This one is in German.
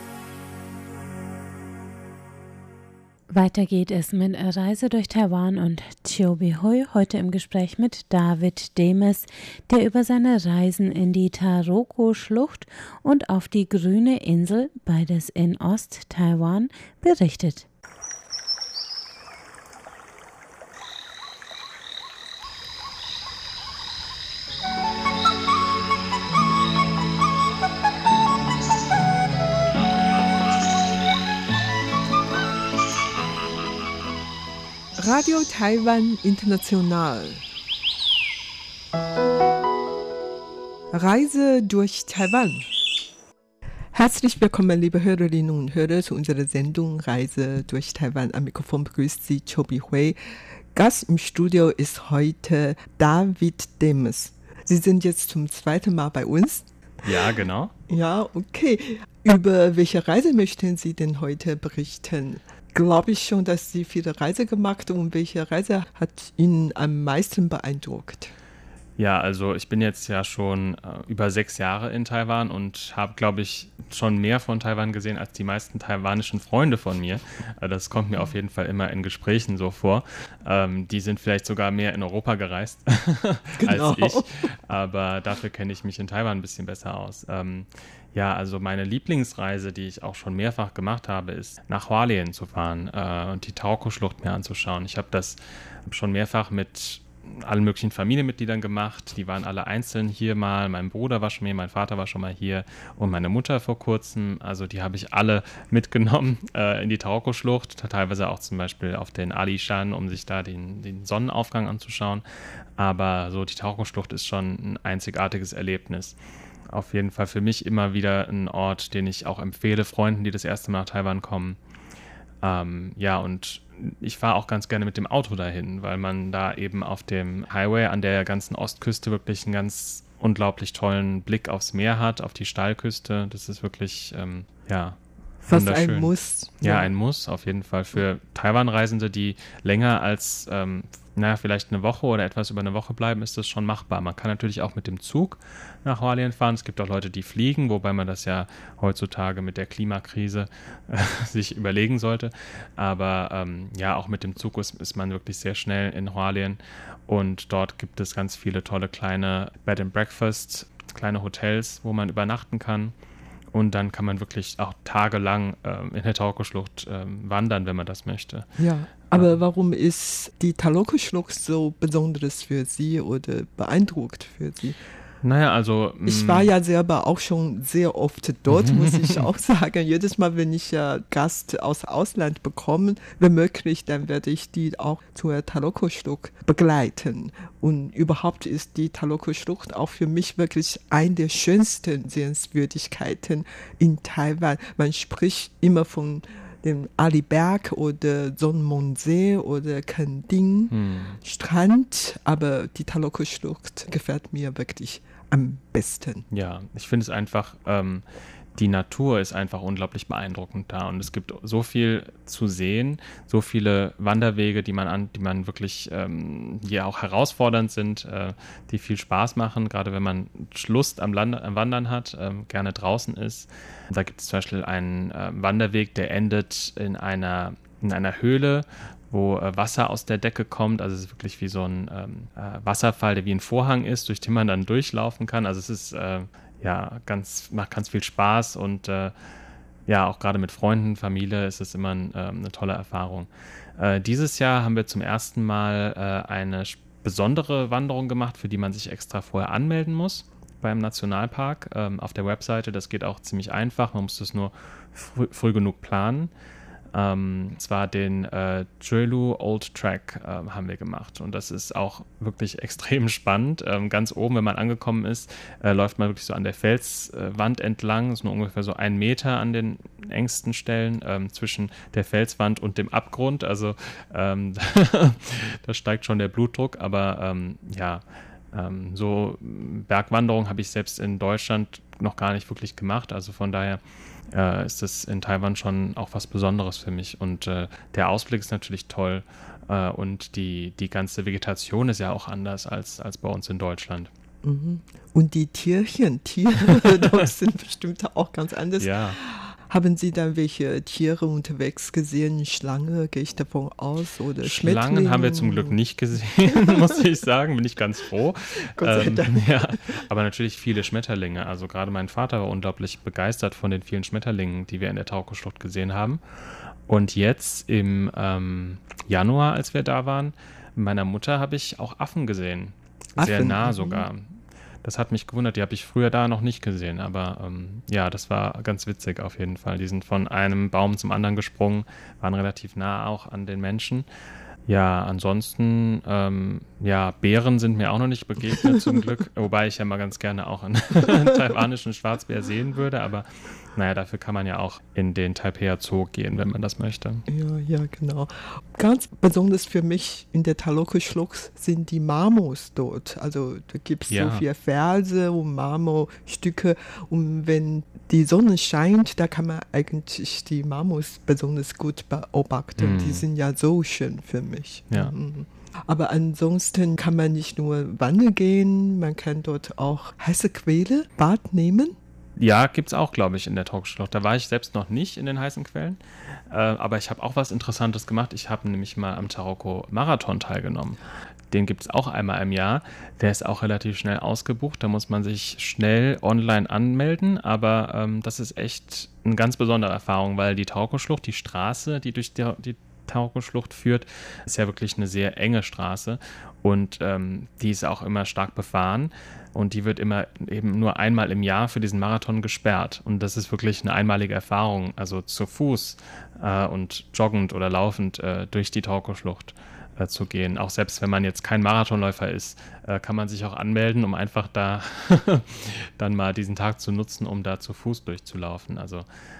Weiter geht es mit Reise durch Taiwan und Chiu Hui heute im Gespräch mit David Demes, der über seine Reisen in die Taroko-Schlucht und auf die grüne Insel, beides in Ost-Taiwan, berichtet. Radio Taiwan International. Reise durch Taiwan. Herzlich willkommen, liebe Hörerinnen und Hörer, zu unserer Sendung Reise durch Taiwan. Am Mikrofon begrüßt Sie Chobi Hui. Gast im Studio ist heute David Demes. Sie sind jetzt zum zweiten Mal bei uns. Ja, genau. Ja, okay. Über welche Reise möchten Sie denn heute berichten? Glaube ich schon, dass Sie viele Reise gemacht und welche Reise hat Ihnen am meisten beeindruckt? Ja, also ich bin jetzt ja schon äh, über sechs Jahre in Taiwan und habe, glaube ich, schon mehr von Taiwan gesehen als die meisten taiwanischen Freunde von mir. Äh, das kommt mir auf jeden Fall immer in Gesprächen so vor. Ähm, die sind vielleicht sogar mehr in Europa gereist genau. als ich, aber dafür kenne ich mich in Taiwan ein bisschen besser aus. Ähm, ja, also meine Lieblingsreise, die ich auch schon mehrfach gemacht habe, ist nach Hualien zu fahren äh, und die Tauko-Schlucht mir anzuschauen. Ich habe das schon mehrfach mit allen möglichen Familienmitgliedern gemacht. Die waren alle einzeln hier mal. Mein Bruder war schon hier, mein Vater war schon mal hier und meine Mutter vor kurzem. Also die habe ich alle mitgenommen äh, in die Taroko-Schlucht, teilweise auch zum Beispiel auf den Alishan, um sich da den, den Sonnenaufgang anzuschauen. Aber so die Taroko-Schlucht ist schon ein einzigartiges Erlebnis auf jeden Fall für mich immer wieder ein Ort, den ich auch empfehle, Freunden, die das erste Mal nach Taiwan kommen. Ähm, ja, und ich fahre auch ganz gerne mit dem Auto dahin, weil man da eben auf dem Highway an der ganzen Ostküste wirklich einen ganz unglaublich tollen Blick aufs Meer hat, auf die Steilküste. Das ist wirklich, ähm, ja, Fast ein Muss. Ja, ja, ein Muss, auf jeden Fall. Für Taiwan-Reisende, die länger als ähm, naja, vielleicht eine Woche oder etwas über eine Woche bleiben, ist das schon machbar. Man kann natürlich auch mit dem Zug nach Hualien fahren. Es gibt auch Leute, die fliegen, wobei man das ja heutzutage mit der Klimakrise äh, sich überlegen sollte. Aber ähm, ja, auch mit dem Zug ist, ist man wirklich sehr schnell in Hualien und dort gibt es ganz viele tolle kleine Bed and Breakfast, kleine Hotels, wo man übernachten kann. Und dann kann man wirklich auch tagelang ähm, in der Tauko-Schlucht ähm, wandern, wenn man das möchte. Ja, aber warum ist die Taloko-Schlucht so besonders für Sie oder beeindruckt für Sie? Naja, also. Ich war mm. ja selber auch schon sehr oft dort, muss ich auch sagen. Jedes Mal, wenn ich ja Gast aus Ausland bekomme, wenn möglich, dann werde ich die auch zur Taloko-Schlucht begleiten. Und überhaupt ist die Taloko-Schlucht auch für mich wirklich eine der schönsten Sehenswürdigkeiten in Taiwan. Man spricht immer von dem Aliberg oder Sonnenmundsee oder Kending hm. Strand, aber die Taloko-Schlucht gefällt mir wirklich am besten. Ja, ich finde es einfach, ähm, die Natur ist einfach unglaublich beeindruckend da und es gibt so viel zu sehen, so viele Wanderwege, die man an, die man wirklich, ähm, die auch herausfordernd sind, äh, die viel Spaß machen, gerade wenn man Lust am, Land, am Wandern hat, äh, gerne draußen ist. Da gibt es zum Beispiel einen äh, Wanderweg, der endet in einer in einer Höhle, wo äh, Wasser aus der Decke kommt. Also es ist wirklich wie so ein ähm, äh, Wasserfall, der wie ein Vorhang ist, durch den man dann durchlaufen kann. Also es ist äh, ja ganz, macht ganz viel Spaß und äh, ja, auch gerade mit Freunden, Familie ist es immer ein, ähm, eine tolle Erfahrung. Äh, dieses Jahr haben wir zum ersten Mal äh, eine besondere Wanderung gemacht, für die man sich extra vorher anmelden muss beim Nationalpark ähm, auf der Webseite. Das geht auch ziemlich einfach. Man muss das nur früh, früh genug planen. Ähm, zwar den äh, Drelu Old Track äh, haben wir gemacht und das ist auch wirklich extrem spannend. Ähm, ganz oben, wenn man angekommen ist, äh, läuft man wirklich so an der Felswand entlang, ist nur ungefähr so ein Meter an den engsten Stellen ähm, zwischen der Felswand und dem Abgrund. Also ähm, da steigt schon der Blutdruck, aber ähm, ja, ähm, so Bergwanderung habe ich selbst in Deutschland noch gar nicht wirklich gemacht. Also von daher äh, ist es in Taiwan schon auch was Besonderes für mich. Und äh, der Ausblick ist natürlich toll. Äh, und die, die ganze Vegetation ist ja auch anders als, als bei uns in Deutschland. Mhm. Und die Tierchen, Tiere dort sind bestimmt auch ganz anders. Ja. Haben Sie da welche Tiere unterwegs gesehen? Schlange, gehe ich davon aus? Oder Schlangen haben wir zum Glück nicht gesehen, muss ich sagen. Bin ich ganz froh. Gott sei Ähm, Dank. ja, aber natürlich viele Schmetterlinge. Also gerade mein Vater war unglaublich begeistert von den vielen Schmetterlingen, die wir in der Tauko-Schlucht gesehen haben. Und jetzt im ähm, Januar, als wir da waren, mit meiner Mutter habe ich auch Affen gesehen. Sehr Affen, nah mhm. sogar. Das hat mich gewundert, die habe ich früher da noch nicht gesehen. Aber ähm, ja, das war ganz witzig auf jeden Fall. Die sind von einem Baum zum anderen gesprungen, waren relativ nah auch an den Menschen. Ja, ansonsten, ähm, ja, Bären sind mir auch noch nicht begegnet zum Glück, wobei ich ja mal ganz gerne auch einen, einen taiwanischen Schwarzbär sehen würde, aber naja, dafür kann man ja auch in den Taipei Zoo gehen, wenn man das möchte. Ja, ja, genau. Ganz besonders für mich in der Taloko-Schlucht sind die Marmors dort. Also da gibt es Ja. so viele Verse und Marmorstücke. Und wenn die Sonne scheint, da kann man eigentlich die Marmors besonders gut beobachten. Mhm. Die sind ja so schön für mich. Ja. Mhm. Aber ansonsten kann man nicht nur wandern gehen, man kann dort auch heiße Quelle, Bad nehmen. Ja, gibt's auch, glaube ich, in der Talkschlucht. Da war ich selbst noch nicht in den heißen Quellen, äh, aber ich habe auch was Interessantes gemacht. Ich habe nämlich mal am Taroko Marathon teilgenommen. Den gibt's auch einmal im Jahr. Der ist auch relativ schnell ausgebucht. Da muss man sich schnell online anmelden, aber ähm, das ist echt eine ganz besondere Erfahrung, weil die Taroko-Schlucht, die Straße, die durch die, die Taroko-Schlucht führt, ist ja wirklich eine sehr enge Straße und ähm, die ist auch immer stark befahren und die wird immer eben nur einmal im Jahr für diesen Marathon gesperrt und das ist wirklich eine einmalige Erfahrung, also zu Fuß äh, und joggend oder laufend äh, durch die Taroko-Schlucht äh, zu gehen. Auch selbst wenn man jetzt kein Marathonläufer ist, äh, kann man sich auch anmelden, um einfach da dann mal diesen Tag zu nutzen, um da zu Fuß durchzulaufen. Also